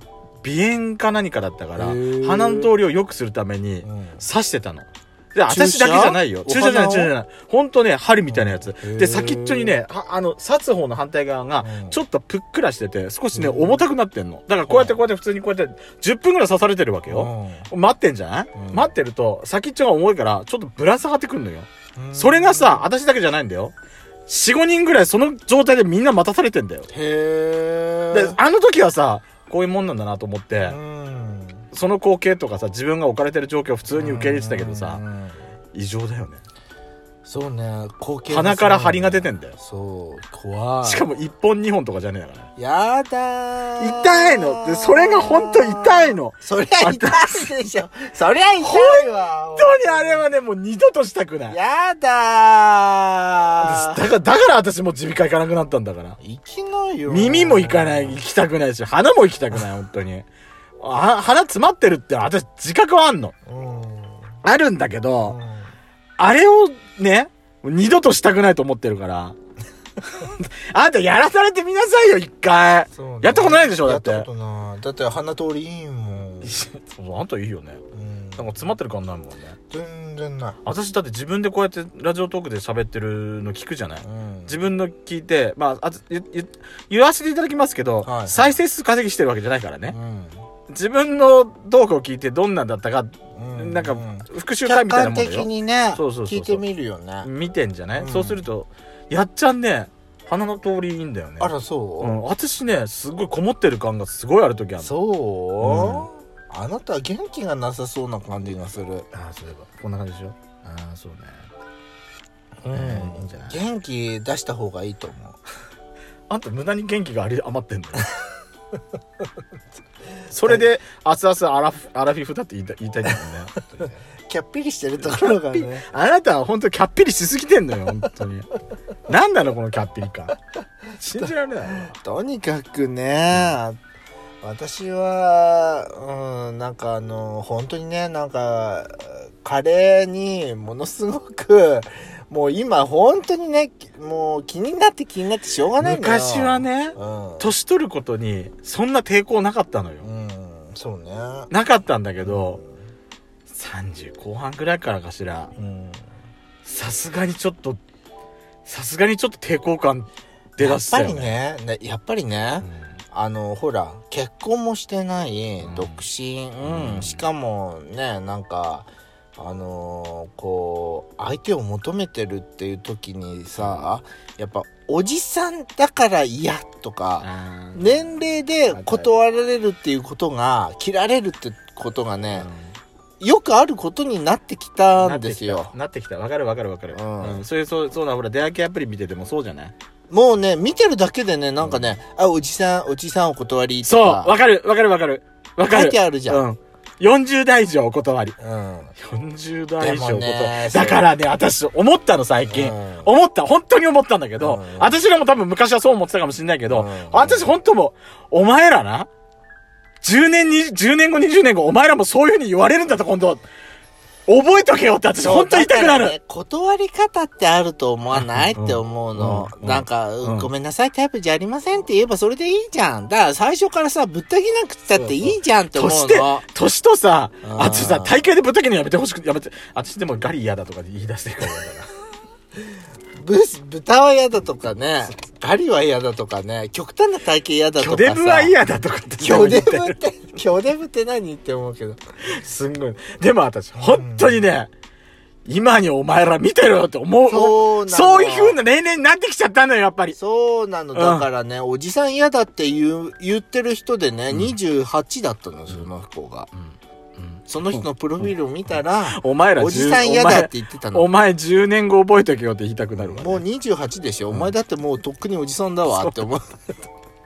鼻炎か何かだったからへー、鼻の通りを良くするためにうん刺してたの。で、注射私だけじゃないよ。お注射じゃな鼻い、を注射じゃない。ほんとね、針みたいなやつへ。ーで、先っちょにね、はあの、刺す方の反対側がうん、ちょっとぷっくらしてて、少しね、うん重たくなってんの。だからこうやってこうやって普通にこうやって、10分ぐらい刺されてるわけよ。待ってんじゃないうん待ってると、先っちょが重いから、ちょっとぶら下がってくんのよ。うんそれがさ、私だけじゃないんだよ。4、5人ぐらいその状態でみんな待たされてんだよ。へで、あの時はさ、こういうもんなんだなと思ってえ、うんその光景とかさ、自分が置かれてる状況を普通に受け入れてたけどうさ、んうん異常だよね。そうね光景鼻から張りが出てんだよ。そう怖いしかも1本2本とかじゃねえからね。やだー痛いのでそれがほんと痛いのそりゃ痛いでしょそりゃ痛いわ本当にあれはね、もう二度としたくない。やだだーから、だから私もう耳鼻科行かなくなったんだから。行きなよ耳も行かない、行きたくないし、鼻も行きたくない、本当に。あ鼻詰まってるって私自覚はあんの。うんあるんだけど、うんあれをね、二度としたくないと思ってる から。あんたやらされてみなさいよ、一回。そうねやったことないでしょだってやったことないだって鼻通りいいもん、あんたいいよね。うんなんか詰まってる感ないもんね。全然ない、私だって自分でこうやってラジオトークで喋ってるの聞くじゃないうん自分の聞いて、まあ、あと言言言わせていただきますけど、はい再生数稼ぎしてるわけじゃないからね。うん自分のトークを聞いてどんなんだったか、うなんかう復習会客みたいな観もんだ的よ。にねそうそうそうそ聞ういてみるよね、見てんじゃない、うんそうすると、やっちゃんね、鼻の通りいいんだよね。あらそう、うん、私ねすごいこもってる感がすごいある時あるそう、あなたは元気がなさそうな感じがする、ああそういえばこんな感じでしょああそううんねえーいいんじゃない元気出した方がいいと思うあんた無駄に元気があり余ってんだよ それで熱々アラフアラフィフだって言いた言いたいんだもんね キャッピリしてるところがねあなたは本当キャッピリしすぎてんのよ本当に何なのこのキャッピリ感信じられないわとにかくね私はうんなんかあの本当にねなんかカレーにものすごくもう今本当にねもう気になって気になってしょうがないんだよ昔はねうん、年取ることにそんな抵抗なかったのようん、そうねなかったんだけど30後半くらいからかしらうんさすがにちょっと、さすがにちょっと抵抗感出やだっしたぱよりね。ねねやっぱりね、あのほら結婚もしてない、うん独身、うんしかもねなんかあのーこう相手を求めてるっていう時にさやっぱおじさんだから嫌とかあー年齢で断られるっていうことが切られるってことがうねんよくあることになってきたんですよ。なってきた。なってきたわかるわかるわかる。ううんん。そういう、そう、そうだ、ほら、出会いアプリ見ててもそうじゃないもうね見てるだけでねなんかね、あおじさんおじさんお断りとそうかわかるわかるわかるわか書るいてあるじゃん。うん。40代以上お断り。うん40代以上おでも断ねり。だからね、私、思ったの、最近。うん思った。本当に思ったんだけど、うん私らも多分昔はそう思ってたかもしれないけど、うん私本当もう、お前らな、10年に、10年後、20年後、お前らもそういう風に言われるんだと、今度、覚えとけよって、私そう本当に痛くなだからる。ね断り方ってあると思わないって思うのうん。うんなんか、うんうんごめんなさい、タイプじゃありませんって言えばそれでいいじゃん。だから最初からさ、ぶった切なくったっていいじゃんって思とうしての。、年とさう、んあとさ、大会でぶったけのやめてほしく、やめて、私でもガリ嫌だとか言い出してるからだかぶ、豚は嫌だとかね、ガリは嫌だとかね、極端な体型嫌だら、とか巨さ。デブは。嫌だとかって巨デブって、巨デブって何って思うけど。すんごい。でも私、本当にね、今にお前ら見てろよって思う。そうなのそういう風な年齢になってきちゃったんだよ、やっぱり。そうなの。うんだからね、おじさん嫌だって言う、言ってる人でね、28だったの、その子が。その人のプロフィールを見たら、お前ら10おじさん嫌だって言ってたのお前お前10年後覚えとけよって言いたくなるわ、ね。もう28でしょ、お前だってもうとっくにおじさんだわって思う